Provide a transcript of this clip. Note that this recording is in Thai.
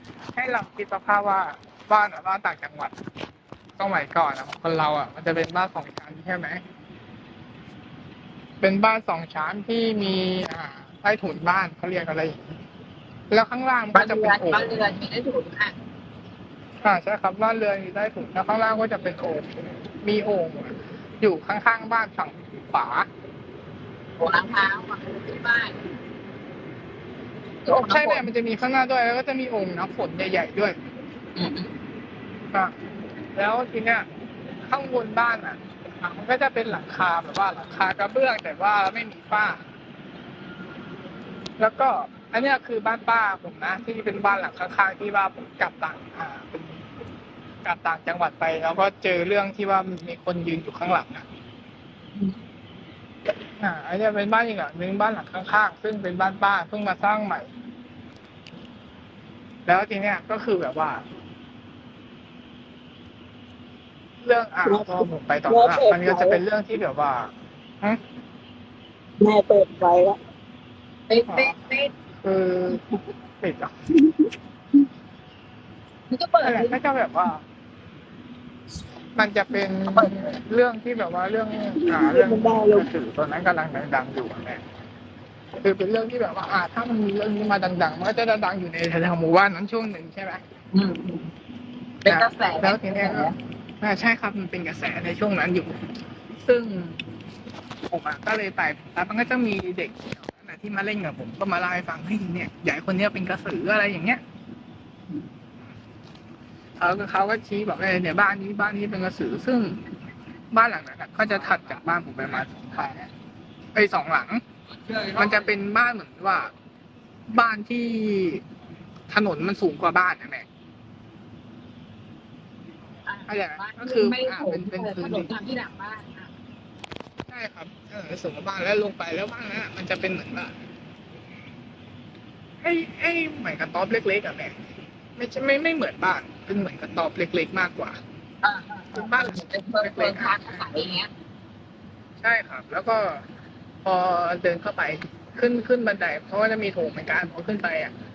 ให้เราคิดสภาพว่าบ้านอะบ้านต่างจังหวัดสมัยก่อนอะคนเราอะ มันจะเป็นบ้านสองชั้นใช่ไหม เป็นบ้านสองชั้นที่มีอ่าใต้ถุนบ้านเขาเรียกอะไรอย่างนี้แล้วข้างล่างมันบ้าก็นจะเรืเป็นอนโอ่งบ้านเรือนมีได้ถูกอะอ่าใช่ครับบ้านเรือนมีใต้ถุนแล้วข้างล่างก็จะเป็นโอ่งมีโอ่งอยู่ข้างๆบ้านฝั่งขวา โอ่งล้างเท้าอะที่บ้านใช่แม่มันจะมีข้างหน้าด้วย แล้วก็จะมีโอ่งน้ำฝนใหญ่ๆด้วยอืมอะแล้วทีเนี้ยข้างบนบ้านอะอะ มันก็จะเป็นหลังคาแบบว่าหลังคากระเบื้องแต่ว่าไม่มีฝ้า แล้วก็อันเนี้ยคือบ้านป้าผมนะที่เป็นบ้านหลังข้างๆที่ว่าผมกลับต่างอ่าเป็นกลับต่างจังหวัดไป แล้วก็เจอเรื่องที่ว่ามีคนยืนอยู่ข้างหลังอะ อ่าอันเนี้ยเป็นบ้านอีกหลังหนึ่งบ้านหลังข้างๆซึ่งเป็นบ้านป้าเพิ่งมาสร้างใหม่ แล้วทีเนี้ยก็คือแบบว่า เรื่องอ่าพอผมไปต่อละมันก็จะเป็นเรื่องที่แบบว่าฮะแม่เปิดไฟแล้วติดติดติดคือปิดอะมันก็เปิดนั่นแหละก็จะแบบว่า มันจะเป็นเรื่องที่แบบว่าเรื่องอ่าเรื่องกระสือตอนนั้นกำลังดังๆอยู่อะแม่คือเป็นเรื่องที่แบบว่าอ่าถ้ามันมีเรื่องนี้มาดังๆมันก็จะดังๆอยู่ในแถวๆหมู่บ้านนั้นช่วงหนึ่งใช่ไหมอืมเป็นกระแสแล้วทีเนี้ยก็อ่าใช่ครับมันเป็นกระแสในช่วงนั้นอยู่ ซึ่งผมอะก็เลยไปแล้วมันก็จะมีเด็กแถวนั้นอะที่มาเล่นกับผมก็มาเล่าให้ฟังเฮ้ยเนี่ยใหญ่คนเนี้ยเป็นกระสืออะไรอย่างเงี้ย เขาก็เขาก็ชี้บอกเลยเนี่ยบ้านนี้บ้านนี้เป็นกระสือซึ่งบ้านหลังนั้นอะก็จะถัดจากบ้านผมไปประมาณสองทางไอ้ยสองหลัง มันจะเป็นบ้านเหมือนว่า บ้านที่ถนนมันสูงกว่าบ้านนะแม่อะไรนะก็คือไม่อ่าโถเป็นเป็นถพื้นนดินนทางที่หลังบ้านอะใช่ครับเออสูงกว่าบ้านแล้วลงไปแล้วบ้านนั้นอะมันจะเป็นเหมือนว่าไอ้ไอ้เหมือนกระต๊อบเล็กๆอะแม่ไม่ใช่ไม่ไม่เหมือนบ้าน เป็นเหมือนกระตอบเล็กๆมากกว่าอ่าบ้านเป็นเพิงเพิงค้างอายอย่างเงี้ยใช่ครับ แล้วก็พอเดินเข้าไปขึ้นขึ้นบันไดเพราะว่าจะมีโถงเหมือนกันพอขึ้นไปอะ